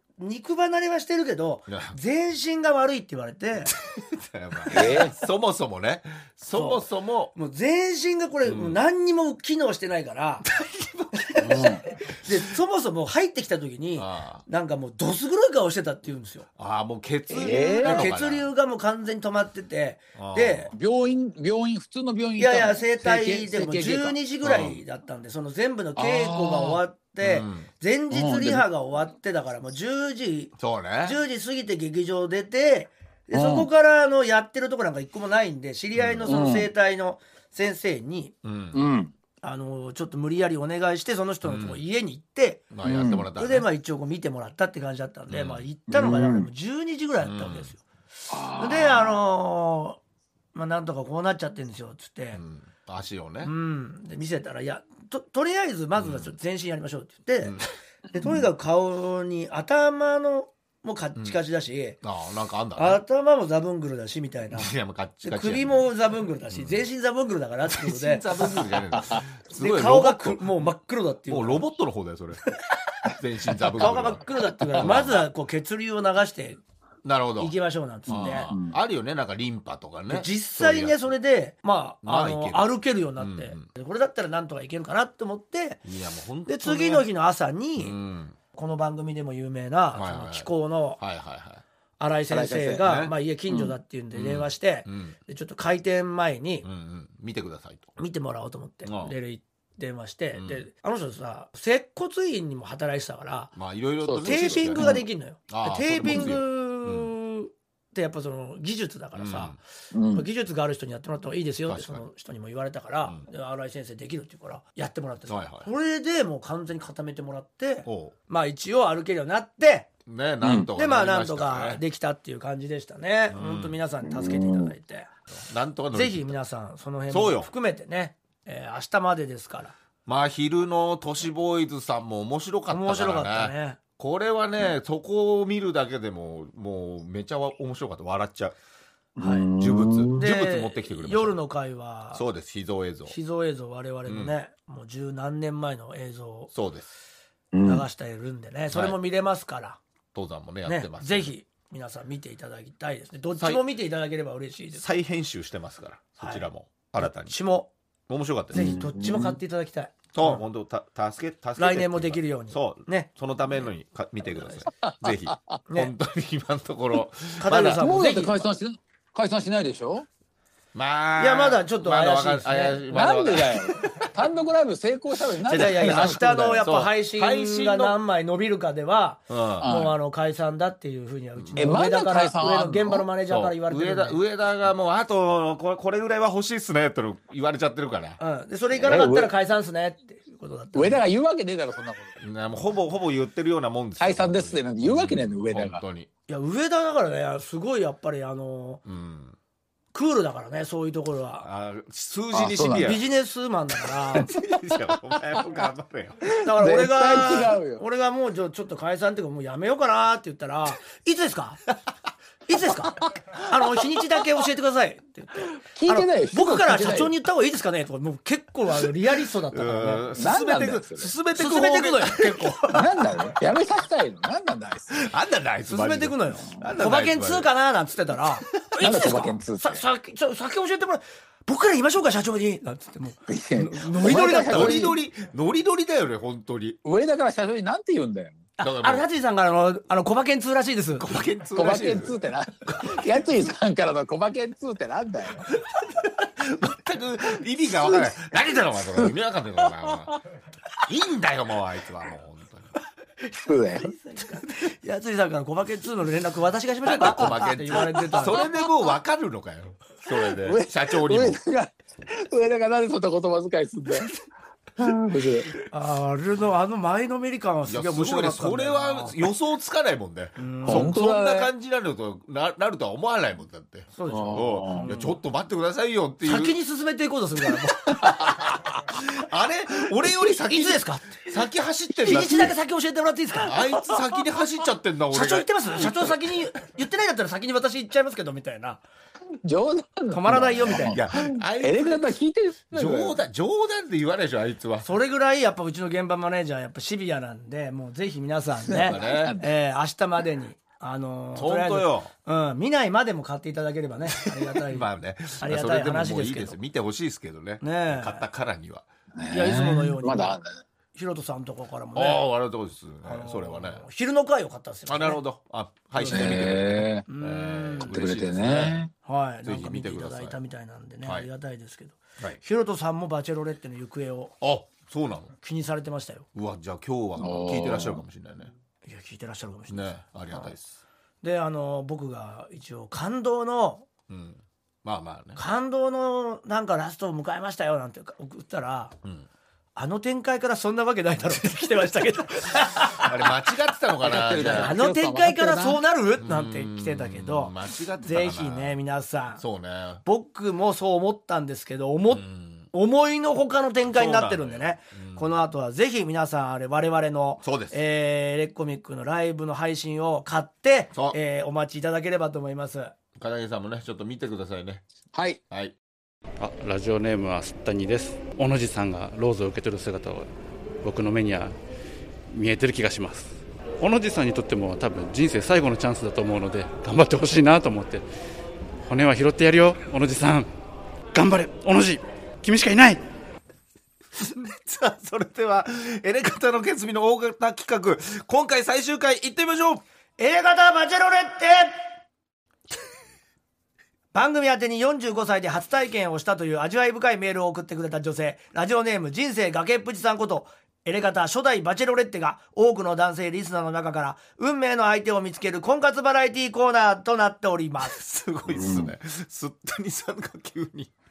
肉離れはしてるけどいや全身が悪いって言われ てやばいそもそもねそもそももう全身がこれ、もう何にも機能してない からでそもそも入ってきた時にあなんかもうどす黒い顔してたって言うんですよ。あああもう血え流なのかな、血流がもう完全に止まっててああで病院、病院、普通の病院い行っやたいのや整体でも整形整形外科12時ぐらいだったんでその全部の稽古が終わってああ前日リハが終わってだからもう10時そうね10時過ぎて劇場出てでそこからあのやってるとこなんか一個もないんで知り合いのその整体の先生に、うんうん。あのちょっと無理やりお願いしてその人のとこ家に行って、まあやってもらったそれでらねまあ一応こう見てもらったって感じだったんで、うんまあ行ったのがだからもう12時ぐらいだったわけですよ。あーであのーまあ、なんとかこうなっちゃってんですよっつってう、ん足をねうんで見せたら「いやととりあえずまずはちょっと全身やりましょう」って言って、でとにかく顔に頭のもうカッチカチだし、ああなんかあんだね頭もザブングルだしみたいな。いやもうカッチでカチやね首もザブングルだし、全身ザブングルだからってことで全然ザブングルじゃねえの すでごい顔ロボがッくトもう真っ黒だっていうもうロボットの方だよそれ全身ザブングル顔が真っ黒だっていうからまずはこう血流を流してなるほど行きましょうなんつっあてーうんあるよねなんかリンパとかねで実際ねそういうやれでまああまあいのける歩けるようになって、うんでこれだったらなんとかいけるかなって思ってついやもう本当で次の日日の朝に、うんこの番組でも有名いはいはいなその気候のはいはいは新井先生荒井先生がねまあ家近所だっていうんでうん電話していうんでちょっと開店前にうんうん見てくださいと見てもらおうと思ってうんで電話してうんであの人さ接骨院にも働いてたからまあいろいろとそねうテーピングができるのよ。あーでテーピンそれもグってやっぱその技術だからさ、うん技術がある人にやってもらった方がいいですよって確そかにの人にも言われたからうんで新井先生できるって言うからやってもらってさはいはいこれでもう完全に固めてもらっておまあ一応歩けるようになってうねなんとかでまあななりんとしたからかねできたっていう感じでしたね、うん本当皆さんに助けていただいて、なんとか乗りぜ切ひった皆さんそのそう辺よも含めてね、えー明日までですからまあ昼の都市ボーイズさんも面白かったからね面白かったねこれはね、そこを見るだけでももうめちゃ面白かった笑っちゃうはい呪物で呪物持ってきてくれました夜の会はそうです秘蔵映像秘蔵映像我々のね、もう十何年前の映像をそうですう流んしてるんでね、それも見れますから、登山もねやっねてます、ぜひ皆さん見ていただきたいですねどっちも見ていただければ嬉しいです再編集してますからそちらも新たどっにちも面白かったですぜひどっちも買っていただきたい、そう、うん本当た助け助けてっていうか来年もできるようにそうねそのためのにか見てくださ いぜひ、本当に今のところ片寄さんももうだぜってひ解散しな解散しないでしょまあいやまだちょっと怪しいですねまだわかん怪しいまなだわんかでんだよ単独ライブ成功したのになんいでやいやいや解散する明日んだよのやっそうぱ配信配信のが何枚伸びるかではうんはいもうあの解散だっていうふうにはうちえの上田かまだ解ら散あんの上田現場のマネージャーから言われてるんでそう上田上田がもうあとこれこれぐらいは欲しいっすねと言われちゃってるから、うん、でそれいかなかったら解散っすねっていうことだったんで上田が言うわけねえだろそんなことなもうほぼほぼ言ってるようなもんですよ解散ですってなんて言うわけねえの上田本が当に、いや上田だからねすごいやっぱりあのうん、クールだからねそういうところはあ数字にシビアビジネスマンだ からいやお前も頑張 れよだから俺絶対違うがよ俺がもうちょちょっと解散っていうかもうやめようかなって言ったら「いつですか? 」いつですかあの日にちだけ教えてくださいって言って聞いてないよあの僕から社長に言った方がいいですかねとかもう結構あのリアリストだったからねうん進めなてんなんだよくそれ進めてく進めてくのよ結 構なんだよやめさせたいのなんなんだよあんなんだあいつ進めてくのよなんだ小馬券通かななんつってたら「なんだいつです小馬か券通ってささちょ先教えてもらう僕から言いましょうか社長に」なんつってもうノノリノリだったノノリリノリノリノリだよね本当に 上田から社長になんて言うんだよあだからもうあの達治さんからのあの小馬券通らしいです小馬券通小馬らしいで券す通ってなやついさんからの小馬券通ってなんだよ全く意味がわからない何言ってんのお前それ意味わかんないからなお前いいんだよもうあいつはもう本当にそうだよやつりさんから小馬券通の連絡私がしましょうか小馬って券言われてた通それでもうわかるのかよそれで 社長にも上田が上田がなんでそんな言葉遣いすんだよ面白い あれのあの前のめり感はすいやげえ面すご白いかねったんそだれよなは予想つかないもんねそ本当そだんねな感じになるとななるとは思わないもんだってそうでしょうんいやちょっと待ってくださいよっていう先に進めていこうとするからもうあれ俺より先にいつですかっ先走ってん日だにちだけ先教えてもらっていいですかあいつ先に走っちゃってんだ俺が社長言ってます社長先に言ってないだったら先に私行っちゃいますけどみたいな冗談止まらないよみたいいなやあいエレクだったら聞いてるつ冗談冗談で言わないでしょあいつはそれぐらいやっぱうちの現場マネージャーやっぱシビアなんでもうぜひ皆さんねそうだねえー明日までにあのー本と当よりあえずうん見ないまでも買っていただければねありがたい まあねありがたいそれでも話もうでいすいけどです見てほしいですけどねねえ買ったからにはいやいつものようにまだあんだひろとさんとこからもあねあありがとうですねそれはね昼の会を買ったんですよ、ね、あなるほどあ配信で見てくれてねうえんーやってくれて嬉しいですねはいぜなひんか見見ててくいだたさいだいたみたいなんでね、はいありがたいですけどはいひろとさんもバチェロレッテの行方をあそうなの気にされてましたようわじゃあ今日は聞いてらっしゃるかもしれないねいや聞いてらっしゃるかもしれない、ねありがたいですであの僕が一応感動のうんまあまあね感動のなんかラストを迎えましたよなんて送ったら、んあの展開からそんなわけないだろうって来てました けどあれ間違ってたのかな ってるだろあの展開からそうなるなんて来てたけどうん間違ってたかなぜひね皆さんそうね僕もそう思ったんですけど思っうん思いのほかの展開になってるんでねそうなのようんこの後はぜひ皆さんあれ我々のそうですえーレッコミックのライブの配信を買ってそう、えーお待ちいただければと思います片桐さんもねちょっと見てくださいねはいはいあラジオネームはすったにです小野寺さんがローズを受け取る姿を僕の目には見えてる気がします小野寺さんにとっても多分人生最後のチャンスだと思うので頑張ってほしいなと思って骨は拾ってやるよ小野寺さん頑張れ小野寺君しかいないさあ、それでは、エレガタの決意の大型企画、今回最終回行ってみましょうエレガタバチェロレッテ番組宛てに45歳で初体験をしたという味わい深いメールを送ってくれた女性ラジオネーム人生崖っぷちさんことエレガタ初代バチェロレッテが多くの男性リスナーの中から運命の相手を見つける婚活バラエティコーナーとなっております すごいっすね。すっとにさんが急に。